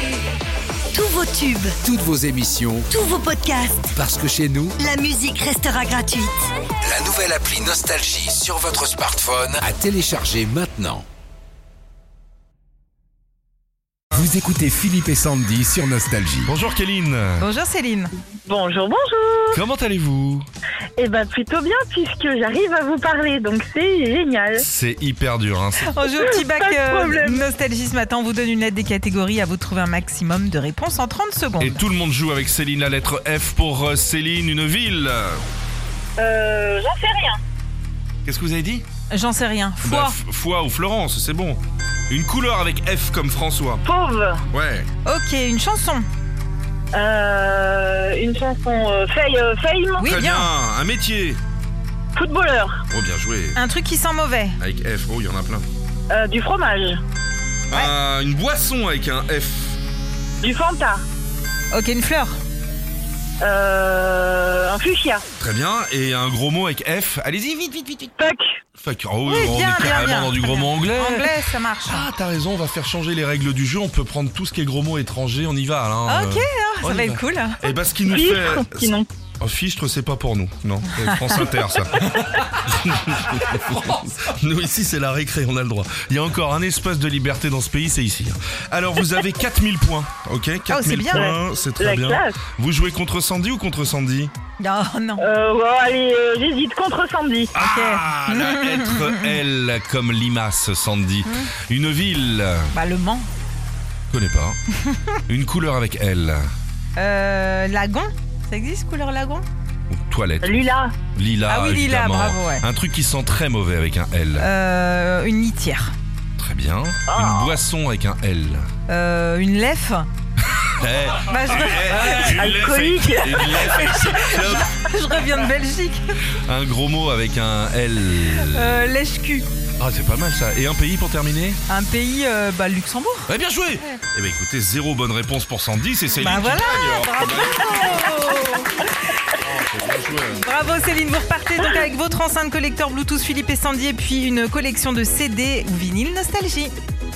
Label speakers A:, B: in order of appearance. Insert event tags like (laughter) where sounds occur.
A: Tous vos tubes,
B: Toutes vos émissions,
A: tous vos podcasts,
B: parce que chez nous,
A: la musique restera gratuite.
B: la nouvelle appli Nostalgie sur votre smartphone à télécharger maintenant. Vous écoutez Philippe et Sandy sur Nostalgie.
C: Bonjour Kéline,
D: Bonjour Céline.
E: Bonjour, bonjour.
C: comment allez-vous
E: Eh ben plutôt bien puisque j'arrive à vous parler, donc c'est génial.
C: C'est hyper dur. hein. C'est-
D: On joue au Oh, petit bac
E: Pas de
D: euh,
E: problème.
D: nostalgie ce matin. On vous donne une lettre des catégories. À vous de trouver un maximum de réponses en 30 secondes.
C: Et tout le monde joue avec Céline, la lettre F pour euh, Céline, une ville.
E: Euh, j'en sais rien.
C: Qu'est-ce que vous avez dit
D: J'en sais rien. Foi.
C: Bah, F- Foix ou Florence, c'est bon. Une couleur avec F comme François.
E: Pauvre.
C: Ouais.
D: ok, une chanson.
E: Euh, une chanson euh, Fame, euh, Fame,
D: Oui,
C: Ah, Très
D: bien.
C: Un métier.
E: footballeur,
C: Oh, bien joué.
D: Un truc qui sent mauvais.
C: Avec F, oh, il y en a plein.
E: euh, du fromage,
C: Un- une boisson avec un F.
E: du Fanta,
D: Ok, une fleur.
E: euh, un fuchsia.
C: Très bien. Et un gros mot avec F. Allez-y, vite, vite, vite, vite.
E: Fuck.
C: Fuck. Oh,
D: Oui,
C: on
D: bien,
C: est
D: bien,
C: carrément
D: bien.
C: dans du
D: Très
C: gros
D: bien.
C: mot anglais.
D: Anglais, ça marche.
C: Euh. Ah, t'as raison, on va faire changer les règles du jeu. On peut prendre tout ce qui est gros mots étrangers. On y va, Alain.
D: ok, hein,
C: on
D: ça
C: y
D: va
C: va.
D: être cool.
C: Et bah, ce qui nous
E: Fichtre,
C: fait. Oh,
E: sinon.
C: Un fichtre, c'est pas pour nous. Non, c'est France Inter, ça. nous, ici, c'est la récré, on a le droit. Il y a encore un espace de liberté dans ce pays, c'est ici. hein. Alors, vous avez 4000 points, ok 4000
D: Oh, bien.
C: points, c'est très
E: La
C: bien.
E: classe.
C: Vous jouez contre Sandy ou contre Sandy
D: Oh non.
E: Euh, ouais, allez, euh, j'hésite contre Sandy.
C: Ah, la lettre L comme limace, Sandy.
D: Mmh.
C: Une ville,
D: Bah, le Mans.
C: je connais pas. hein. Une couleur avec L.
D: Euh, lagon. Ça existe, couleur lagon
C: Ou Toilette.
E: Lula,
C: Lila,
D: Ah oui, lila,
C: évidemment.
D: bravo, ouais.
C: Un truc qui sent très mauvais avec un L.
D: Euh, Une litière.
C: Très bien.
E: Ah.
C: Une boisson avec un L.
D: Euh, une leffe.
C: Eh,
D: Bah, je,
E: alcoolique.
D: (laughs) je reviens de Belgique.
C: Un gros mot avec un L.
D: Euh, Lèche-cul.
C: Ah, c'est pas mal ça. Et un pays pour terminer
D: Un pays, euh, bah, Luxembourg.
C: Ouais, bien joué Eh ben écoutez, zéro bonne réponse pour 110 et c'est
D: Bah
C: lui
D: voilà, bravo
E: Oh.
D: Bravo Céline, vous repartez donc avec votre enceinte collecteur Bluetooth Philippe et Sandy et puis une collection de CD ou vinyle nostalgie.